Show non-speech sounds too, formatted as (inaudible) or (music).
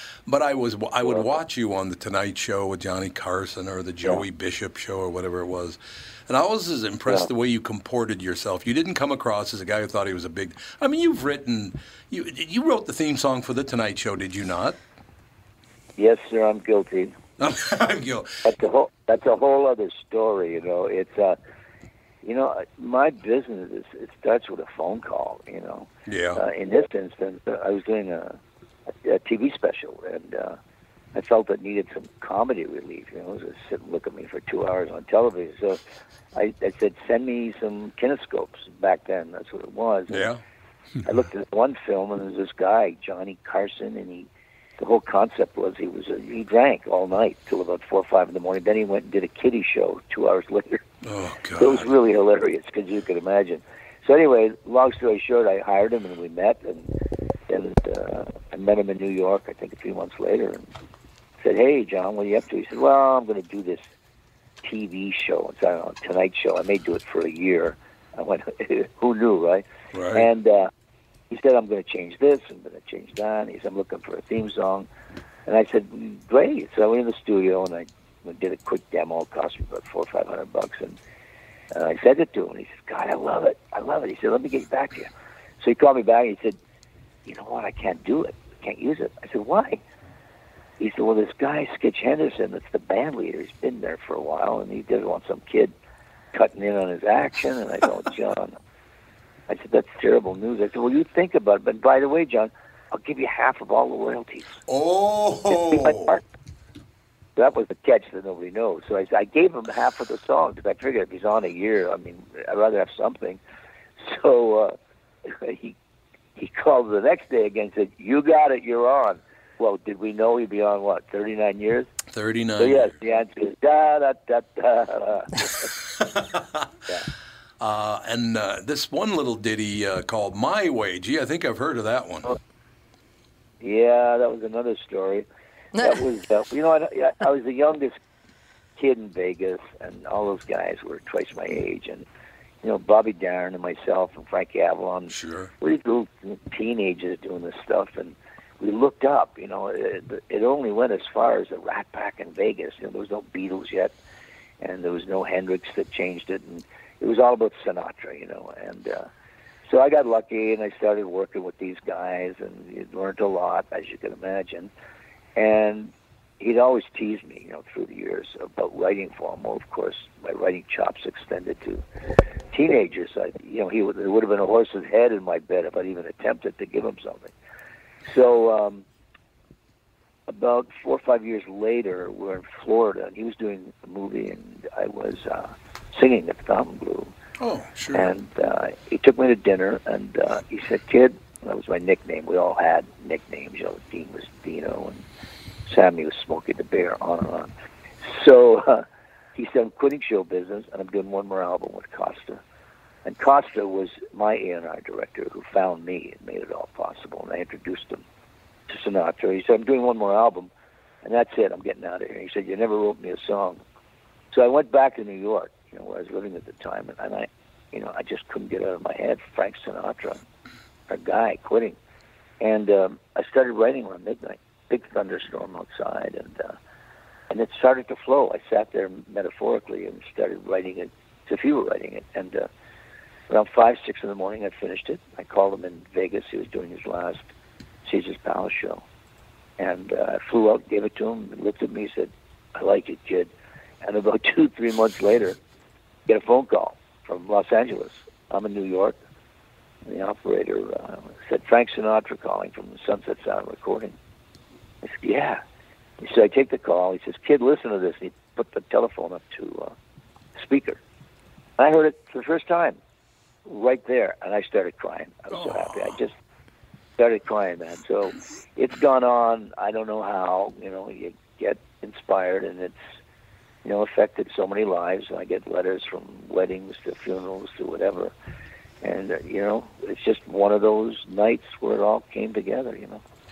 But I was I would watch you on the Tonight Show with Johnny Carson or the Joey Bishop Show or whatever it was, and I was as impressed Yeah. the way you comported yourself. You didn't come across as a guy who thought he was a big. I mean, you've written you you wrote the theme song for the Tonight Show, did you not? Yes, sir. I'm guilty. (laughs) I'm guilty. that's a whole that's a whole other story you know it's uh you know my business is it starts with a phone call you know Yeah. uh, in this instance uh, i was doing a, a tv special and uh i felt it needed some comedy relief you know just sit and look at me for two hours on television so i, I said send me some kinescopes back then that's what it was Yeah. I looked at one film and there's this guy, Johnny Carson, and he the whole concept was he was a, he drank all night till about four or five in the morning. Then he went and did a kiddie show two hours (laughs) later. Oh God. It was really hilarious because you could imagine. So anyway, long story short, I hired him and we met and and uh, I met him in New York. I think a few months later and said, "Hey, John, what are you up to?" He said, "Well, I'm going to do this TV show. It's I don't know Tonight Show. I may do it for a year." I went, (laughs) "Who knew, right?" Right. And uh, he said, "I'm going to change this. I'm going to change that." He said, "I'm looking for a theme song," and I said, "Great." So I went in the studio and I we did a quick demo. It cost me about four or five hundred bucks, and and I sent it to him. He said, "God, I love it. I love it." He said, "Let me get back to you." So he called me back. and He said, "You know what? I can't do it. I can't use it." I said, "Why?" He said, "Well, this guy Skitch Henderson, that's the band leader. He's been there for a while, and he doesn't want some kid cutting in on his action." And I (laughs) said, oh, "John," I said, "That's terrible news." I said, "Well, you think about it. But by the way, John, I'll give you half of all the royalties." Be my Oh. partner. That was the catch that nobody knows. So I, I gave him half of the song because I figured if he's on a year, I mean, I'd rather have something. (laughs) So uh, (laughs) he he called the next day again and said, "You got it. You're on." Well, did we know he'd be on what 39 years? Thirty-nine. So yes, the answer is da da da da. da. Uh, and uh, this one little ditty uh, called "My Way." Gee, I think I've heard of that one. Oh. Yeah, that was another story. That was, uh, you know, I, yeah, I was the youngest kid in Vegas, and all those guys were twice my age, and you know, Bobby Darin and myself and Frankie Avalon. Sure. We were little teenagers doing this stuff, and we looked up. You know, it, it only went as far as the Rat Pack in Vegas. You know, there was no Beatles yet, and there was no Hendrix that changed it, and it was all about Sinatra. You know, and uh, so I got lucky, and I started working with these guys, and you learned a lot, as you can imagine. And he'd always tease me, you know, through the years about writing for him. Well, of course, my writing chops extended to teenagers. I, you know, he would, there would have been a horse's head in my bed if I'd even attempted to give him something. So, um, about four or five years later, we're in Florida, and he was doing a movie, and I was uh, singing at the Fountain Blue. Oh, sure. And uh, he took me to dinner, and uh, he said, "Kid," that was my nickname. We all had nicknames. You know, Dean was Dino, and Sammy was Smokey the Bear, on and on. So uh, he said, "I'm quitting show business, and I'm doing one more album with Costa." And Costa was my A&R director who found me and made it all possible, and I introduced him to Sinatra. He said, "I'm doing one more album, and that's it. I'm getting out of here." He said, "You never wrote me a song." So I went back to New York, you know, where I was living at the time, and, and I, you know, I just couldn't get out of my head Frank Sinatra, a guy quitting, and um, I started writing around midnight. Big thunderstorm outside, and uh, and it started to flow. I sat there metaphorically and started writing it as if he were writing it, and uh, around five six in the morning, I finished it. I called him in Vegas. He was doing his last Caesar's Palace show, and uh, I flew out, gave it to him, and looked at me, said, "I like it, kid." And about (laughs) two, three months later, get a phone call from Los Angeles. I'm in New York. And the operator uh, said, Frank Sinatra calling from the Sunset Sound recording. I said, yeah. He said, I take the call. He says, kid, listen to this. And he put the telephone up to uh, speaker. And I heard it for the first time right there. And I started crying. I was so happy. I just started crying, man. So it's gone on. I don't know how. You know, you get inspired and it's you know, affected so many lives. And I get letters from weddings to funerals to whatever. And, uh, you know, it's just one of those nights where it all came together, you know.